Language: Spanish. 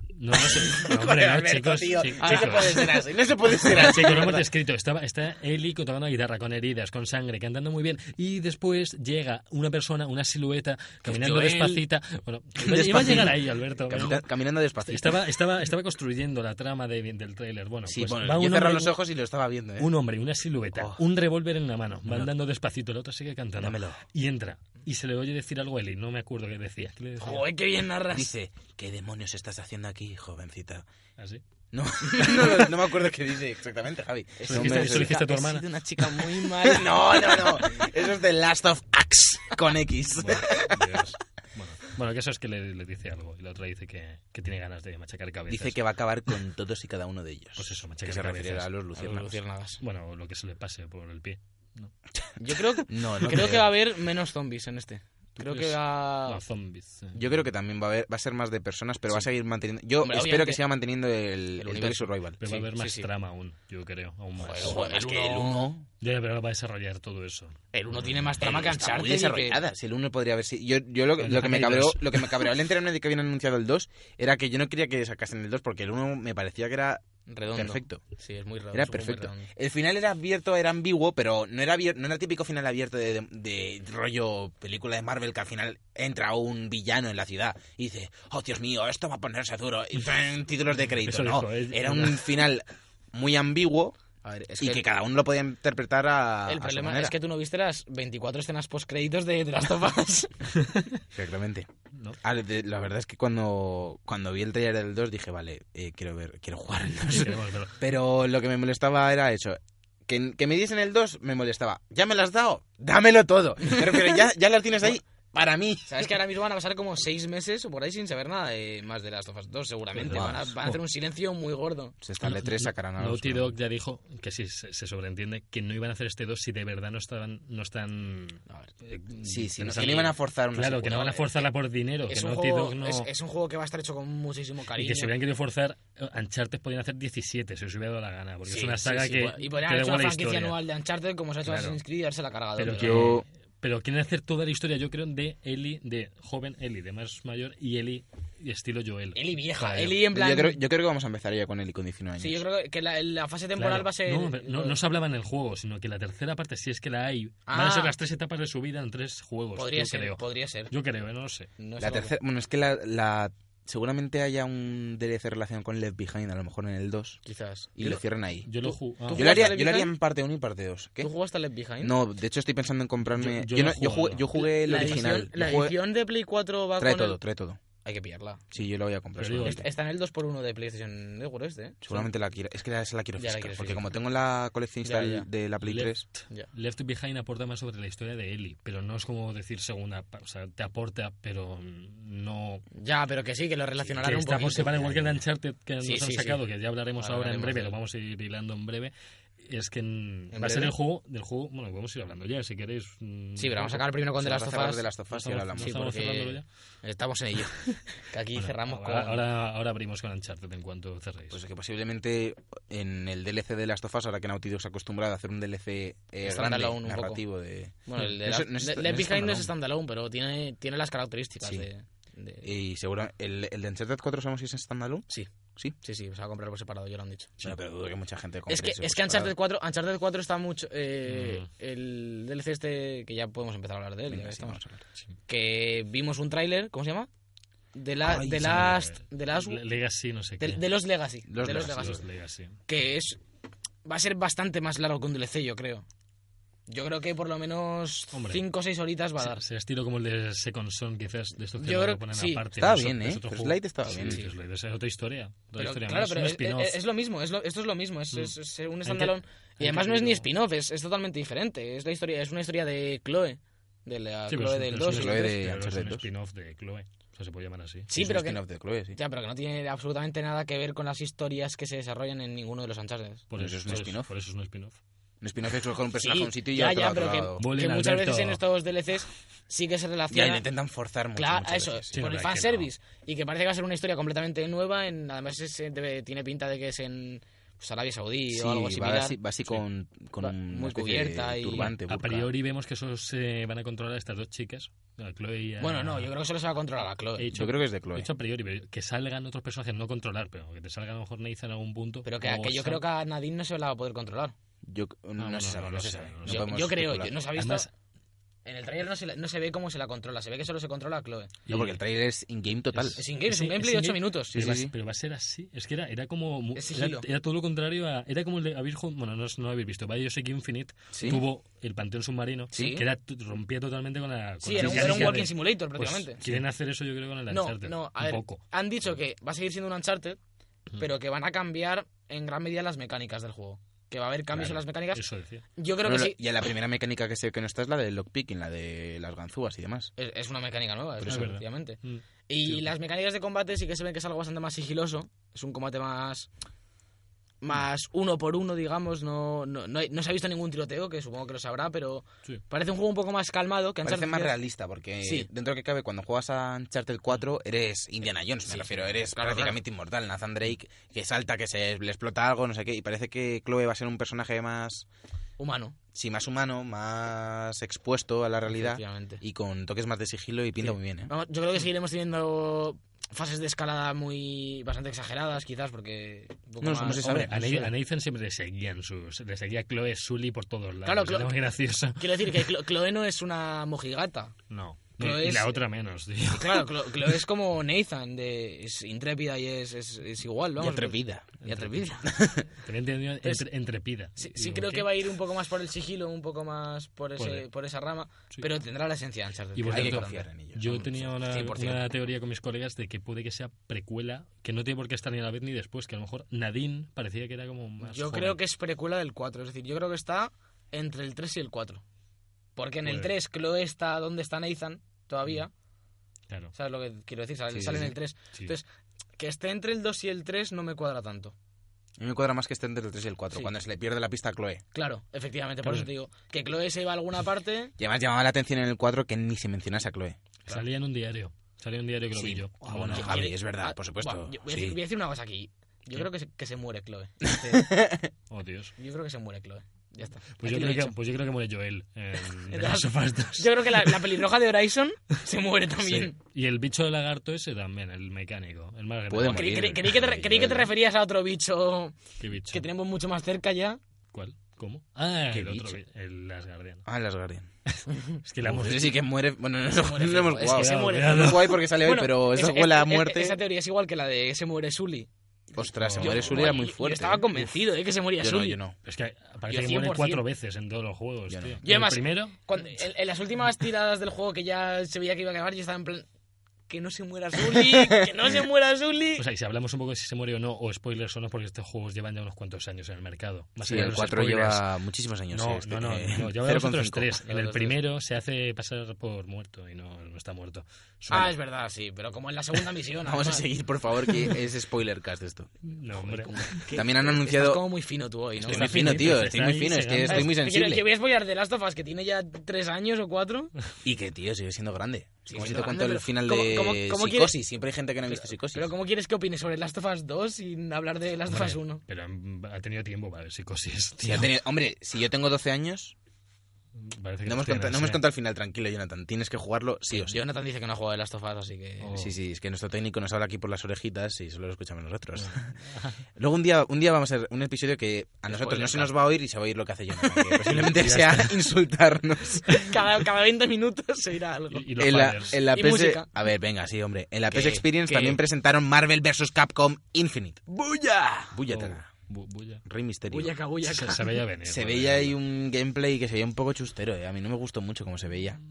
No, no sé. No, hombre, no, Alberto, chicos. tío, chi- no se chicos. puede ser así, no se puede ser así. Chicos, lo hemos descrito. Estaba, está Eli tocando la guitarra con heridas, con sangre, cantando muy bien. Y después llega una persona, una silueta, caminando Joel. despacita. Bueno, iba a Despacito. llegar ahí, Alberto. Camina- caminando despacito. Estaba, estaba, estaba construyendo la trama de- del tráiler. Bueno, Sí, pues bueno, va yo un cerraba hombre, los ojos y lo estaba viendo, ¿eh? un hombre, una silueta, Oh. un revólver en la mano, va andando despacito, el otro sigue cantando. Dámelo. Y entra. Y se le oye decir algo a Eli, no me acuerdo qué decía. ¿Qué le decía? Joder, qué bien narras. Dice, ¿qué demonios estás haciendo aquí, jovencita? Así. No, no, no me acuerdo qué dice exactamente, Javi. Eso dijiste- me- eso dijiste a tu he hermana. sido una chica muy mala. No, no, no. Eso es de Last of Us con X. Bueno, Dios. Bueno, bueno, que eso es que le, le dice algo. Y la otra dice que, que tiene ganas de machacar cabezas. Dice que va a acabar con todos y cada uno de ellos. Pues eso, machacar Que se refiere cabezas. a los A los luciérnagas. luciérnagas. Bueno, o lo que se le pase por el pie. Yo creo, No, no creo creo. que va a haber menos zombies en este. Creo que crees? va... No, zombies. eh. Yo creo que también va a, haber, va a ser más de personas, pero va a seguir manteniendo... Yo Hombre, espero obviamente. que siga manteniendo el, El el, universo. Toy Survival. Pero sí, va a haber sí, más sí. trama aún, yo creo. Aún más. Joder, es que el uno- uno... Ya, pero ahora va a desarrollar todo eso. El 1 tiene más trama que Eh, Está Uncharted. muy y que- Pues desarrollada. Si el 1 podría haber sido. Yo, yo lo, Bueno, lo que me hay dos. cabreó, lo que me cabreó al enterarme de que habían anunciado el 2 era que yo no quería que sacasen el 2 porque el 1 me parecía que era Redondo. perfecto. Sí, es muy redondo. Era es un juego perfecto. muy redondo. El final era abierto, era ambiguo, pero no era abier- no era el típico final abierto de, de rollo película de Marvel que al final entra un villano en la ciudad y dice, oh Dios mío, esto va a ponerse duro. Y ¡pam! títulos de crédito. Eso No, dijo, ¿eh? era un final muy ambiguo A ver, es y que... que cada uno lo podía interpretar a. a el su problema manera. es que tú no viste las 24 escenas post-créditos de The Last of Us. Exactamente. ¿no? Ah, de- La verdad es que cuando, cuando vi el trailer del 2 dije, vale, eh, quiero ver, quiero jugar el 2. Queremos verlo. Pero lo que me molestaba era eso. Que, que me diesen el 2 me molestaba. Ya me lo has dado, dámelo todo. Pero, ya, ya lo tienes ahí para mí. Sabes que ahora mismo van a pasar como 6 meses o por ahí sin saber nada de más de The Last of Us 2, seguramente. Pero Van a, vamos. van a hacer un silencio muy gordo. Se está el 3 sacarán algo. Naughty Dog ya dijo que sí, se, se sobreentiende que no iban a hacer este 2 si de verdad no estaban. No están A ver. eh, Sí, sí, no, pensando- que no iban a forzar una Claro, que secuela. no van a forzarla por dinero. Es que un, Naughty juego, Dog no. es, es un juego que va a estar hecho con muchísimo y cariño. que si hubieran querido forzar, eh, Uncharted podían hacer 17, si os hubiera dado la gana, porque es una saga que. pues, Y te da podrían haber hecho igual una la franquicia historia. anual de Uncharted como se ha hecho Claro. Assassin's Creed y darse la carga. Pero, que- Yo- pero quieren hacer toda la historia, yo creo, de Ellie, de joven Ellie, de más mayor, y Ellie y estilo Joel. Eli vieja, Claro. Eli en plan... Yo creo, yo creo que vamos a empezar ya con Eli con 19 años. Sí, yo creo que la, la fase temporal Claro. va a ser... No, pero no, no se hablaba en el juego, sino que la tercera parte, si es que la hay, van a Ah. ser las tres etapas de su vida en tres juegos. podría pues yo ser, creo. podría ser. Yo creo, eh, no lo sé. No sé la lo que- tercera, bueno, es que la, la- seguramente haya un DLC en relación con Left Behind, a lo mejor en el 2, Quizás. y Yo lo no- cierren ahí. Yo lo ¿Tú- ju- ah, tú Yo lo, haría, jugaste a yo lo haría Left en parte 1 y parte 2. ¿Qué? ¿Tú jugaste a Left Behind? No, de hecho estoy pensando en comprarme... Yo- yo Yo, no no- he yo jugado. jugué, yo jugué el la original. Edición, la Yo jugué- edición de Play 4 va Trae con el- todo, trae todo. Hay que pillarla. Sí, yo la voy a comprar. Pero digo, seguramente. Est- Está en el 2 por 1 de PlayStation Network este, ¿eh? Seguramente la quiero. Es que la- esa la quiero Ya la física. quieres porque física. como tengo la coleccionista Ya, ya. de la Play Left. 3. Ya. Left Behind aporta más sobre la historia de Ellie, pero no es como decir segunda, pa- o sea, te aporta, pero mm, no... Ya, pero que sí, que lo relacionarán que un está por poquito. separar, igual que el Uncharted que Sí, nos han sí, sí. sacado, que ya hablaremos Ahora ahora, en hablaremos breve, de lo él. vamos a ir hilando en breve, es que en- va ¿En a ser breve? el juego, del juego, bueno, podemos ir hablando ya, si queréis... mm, Sí, pero vamos a acabar primero con The Last of Us. de las tofas y ahora ¿Estamos, hablamos. ¿no Sí, estamos porque- cerrándolo ya? Estamos en ello. que aquí Bueno, cerramos ahora, con... ahora, ahora abrimos con Uncharted en cuanto cerréis. Pues es que posiblemente en el DLC de las tofas, ahora que Naughty Dog se ha acostumbrado a hacer un DLC eh, Standalone grande, un poco. narrativo de. Bueno, el de No la- es- no es- de- no Left es Behind no es standalone. standalone, pero tiene, tiene las características Sí. de... de- Y seguro. ¿El, el de Uncharted 4 sabemos si es standalone? Sí. ¿Sí? Sí, sí, se va a comprar por separado, ya lo han dicho. Bueno, pero dudo que mucha gente compre Es que, ese pues es que Uncharted separado. 4, Uncharted 4 está mucho... eh, Mm. El DLC este, que ya podemos empezar a hablar de él, Venga, ya sí, estamos. vamos a hablar. que vimos un tráiler, ¿cómo se llama? De la, Ay, de sí. Last, de Last, eh, Le- Legacy, no sé de, qué. de los Legacy, Los de los Legacy, Legacy, Los Legacy. que es va a ser bastante más largo que un DLC, yo creo. Yo creo que por lo menos Hombre. 5 o 6 horitas va a dar. Se- Será estilo como el de Second Son, quizás, de estos que Yo luego creo- ponen sí. aparte. Estaba es o- bien, es ¿eh? otro Pero juego. Slade estaba Sí, bien. sí, Slade es otra historia. Otra Pero, historia claro, más, pero un es, spin-off. Mm. es- es lo mismo, es lo- esto es lo mismo, es, es- es un que- standalone. que Y además no es ni verlo. spin-off, es, es totalmente diferente. Es la historia, es una historia de Chloe, de la Sí, pero Chloe es- del pero 2. es un Chloe del de spin-off, pero Uncharted Es un 2. spin-off de Chloe. O sea, se puede llamar así. Sí, Es un pero que- spin-off de Chloe, sí. Ya, pero que no tiene absolutamente nada que ver con las historias que se desarrollan en ninguno de los Uncharted. Por pero eso, eso es un por eso- spin-off. Por eso es un spin-off. Un spin-off es con un personaje Sí, a un sitio y ya, otro ya, a otro pero que- lado. Bullying que al muchas veces Berto. en estos DLCs sí que se Ya, lo relaciona intentan forzar mucho. claro muchas a eso veces, sí. con pero el es que no. fanservice y que parece que va a ser una historia completamente nueva en, además es- eh, debe- tiene pinta de que es en pues, Arabia Saudí Sí, o algo va similar así, va así con, con Va una muy especie de cubierta y- turbante. A burka. priori vemos que esos se van a controlar a estas dos chicas. A Chloe y a... bueno no yo creo que solo se va a controlar a He Chloe dicho- Yo creo que es de he Chloe. dicho a priori, pero que salgan otros personajes, no controlar, pero que te salga a lo mejor Nathan en algún punto. pero que, o que yo Sam. creo que a Nadine no se la va a poder controlar Yo, Ah, no, bueno, se sabe, no no, lo se sé, sabe. no lo No sé. yo, podemos yo creo especular. yo- no se ha visto Además, en el trailer no se, la- no se ve cómo se la controla se ve que solo se controla a Chloe y- No, porque el trailer es in-game total. Es- es in-game es Sí, un gameplay es de 8 in-game. minutos Sí, pero, va, sí. pero va a ser así. Es que era, era como. mu- Es era, sigilo. era todo lo contrario a. Era como el de. Habéis jugado- bueno, no, os- no lo habéis visto. Bioshock Infinite Sí. tuvo el Panteón Submarino. Sí. Que era, t- rompía totalmente con la. Con sí la era un, esencia era un de- walking simulator pues, prácticamente quieren hacer eso, yo creo, con el No, Uncharted, no, a un ver, poco. han dicho que va a seguir siendo un Uncharted, Mm. pero que van a cambiar en gran medida las mecánicas del juego. Que va a haber cambios Claro, en las mecánicas. Eso decía. Yo creo No, que lo- sí. Y a la primera mecánica que sé que no está es la del lockpicking, la de las ganzúas y demás. Es es una mecánica nueva, Pero eso, es verdad. efectivamente. Mm. Y Cierto. las mecánicas de combate sí que se ven que es algo bastante más sigiloso. Es un combate más. Más uno por uno, digamos. No, no, no, hay- no se ha visto ningún tiroteo, que supongo que lo sabrá, pero Sí. parece un juego un poco más calmado que Parece Uncharted. más realista porque Sí. dentro que cabe cuando juegas a Uncharted 4 eres Indiana Jones, me Sí. refiero, eres Claro, prácticamente inmortal, Nathan Drake que salta, que se le explota algo, no sé qué, y parece que Chloe va a ser un personaje más, Humano, sí, más humano, más expuesto a la realidad efectivamente. y con toques más de sigilo y pinta Sí. muy bien, ¿eh? Vamos, yo creo que seguiremos teniendo fases de escalada muy bastante exageradas, quizás, porque... un poco No, más- no se Hombre, sabe. a, no se Nathan, sabe. a Nathan siempre le seguían sus. Le seguía Chloe Sully por todos lados. Claro, Chlo- Era muy graciosa. Quiero decir que Clo- Chloe no es una mojigata. No. Chloe y es- la otra menos, tío. Claro, Clo- Chloe es como Nathan, de, es intrépida y es, es, es igual, Y vamos. atrevida. Y atrevida. Tenía entendido entre- entrepida. Sí, sí Digo, creo ¿qué? que va a ir un poco más por el sigilo, un poco más por, Puede. ese, por esa rama, Sí. pero tendrá la esencia de Uncharted. Y por Hay cierto, que confiar. en ellos. Yo Vamos, tenía una, 100%. una teoría con mis colegas de que puede que sea precuela, que no tiene por qué estar ni a la vez ni después, que a lo mejor Nadine parecía que era como más. Yo joven. creo que es precuela del 4, es decir, yo creo que está entre el 3 y el 4. Porque en el Puede. 3 Chloe está donde está Nathan todavía, Claro. ¿sabes lo que quiero decir? Sale, Mm. Sí, sale sí, en sí. el 3. sí. Entonces, que esté entre el 2 y el 3 no me cuadra tanto. A mí me cuadra más que esté entre el 3 y el 4, Sí. cuando se le pierde la pista a Chloe. Claro, efectivamente, por Claro. eso te digo que Chloe se iba a alguna parte. Y además llamaba la atención en el 4 que ni se mencionase a Chloe. Salía en un diario. Salía en un diario que lo vi yo. Ah, bueno, Bueno, Javi, quiere- es verdad, Ah, por supuesto. buah, yo voy, a sí. decir, voy a decir una cosa aquí. Yo creo que se, que se muere Chloe. Oh, Dios. Yo creo que se muere Chloe. Ya está. Pues, yo Aquí lo creo, he que, hecho. pues yo creo que muere Joel en The Claro. Last of Us 2. Yo creo que la, la pelirroja de Horizon se muere Sí. también. Y el bicho de lagarto ese también, el mecánico, el más grande. Puede morir. Creí, creí- creí que te, re- creí que te referías a otro bicho ¿Qué bicho? que tenemos mucho más cerca ya. ¿Cuál? ¿Cómo? Ah, ¿Qué el otro, bicho? bi- el asgardiano. Ah, las Guardian. Es que la hemos Ese sí que muere. Bueno, no, no muere lo hemos fijo, es jugado. que se Cuidado, muere. cuidado. No es guay porque sale hoy, Bueno, pero eso es- huele a es- es- muerte. Esa teoría es igual que la de se muere Sully. Ostras, se Yo- muere Sully era muy fuerte. Yo estaba ¿eh? convencido de que se moría Yo no, Sully. yo no. Es que parece Yo que muere 100%. cuatro veces en todos los juegos, Yo no. tío. Yo además- ¿El primero? Cuando- en, en las últimas tiradas del juego que ya se veía que iba a acabar, yo estaba en plan. Que no se muera Sully, que no se muera Sully. Pues, O sea, y si hablamos un poco de si se muere o no, o spoilers o no, porque estos juegos llevan ya unos cuantos años en el mercado. Más Sí, allá de el los 4 spoilers. lleva muchísimos años. No, eh, este, no, no, eh, no, lleva 0,5. los otros tres. En Los el otros primero se hace pasar por muerto y no, no está muerto. Suena- ah, es verdad, sí, pero como en la segunda misión. Vamos a además. seguir, por favor, que es spoiler cast esto. No, hombre. ¿Qué? También han Estás anunciado. como muy fino tú hoy, ¿no? Estoy Está muy fino, fino, tío, está estoy muy ahí fino, es que segando. estoy muy Que quiero- Que sensible. voy a spoilear de Last of Us, que tiene ya tres años o cuatro. Y que, tío, sigue siendo grande. Es Sigue como si siendo te cuento grande, el pero final ¿cómo- de cómo- cómo Psicosis. quieres- Siempre hay gente que no ha visto Psicosis. Pero ¿cómo quieres que opine sobre Last of Us 2 sin hablar de Last of Us 1? Hombre, Pero han- ha tenido tiempo para ver psicosis. Si tío. ha tenido- hombre, si yo tengo 12 años, Parece que no hemos, tiene contado, no ansia. hemos contado el final, tranquilo, Jonathan. Tienes que jugarlo sí o sí. Jonathan dice que no ha jugado de Last of Us, así que... Oh. Sí, sí, es que nuestro técnico nos habla aquí por las orejitas y solo lo escuchamos nosotros. Luego un día, un día vamos a hacer un episodio que a nosotros no se nos va a oír y se va a oír lo que hace Jonathan, que posiblemente sea insultarnos. Cada, cada 20 minutos se irá algo. Y, y los en la, fighters. en la Y PS música. A ver, venga, sí, hombre. En la PS ¿Qué? Experience ¿Qué? también presentaron Marvel vs. Capcom Infinite. ¡Bulla! Búllatela. Oh, bu- bulla. Rey Misterio. Bullaca, bullaca. Se, se veía venir. Se ¿no? veía ahí un gameplay que se veía un poco chustero, eh. A mí no me gustó mucho cómo se veía.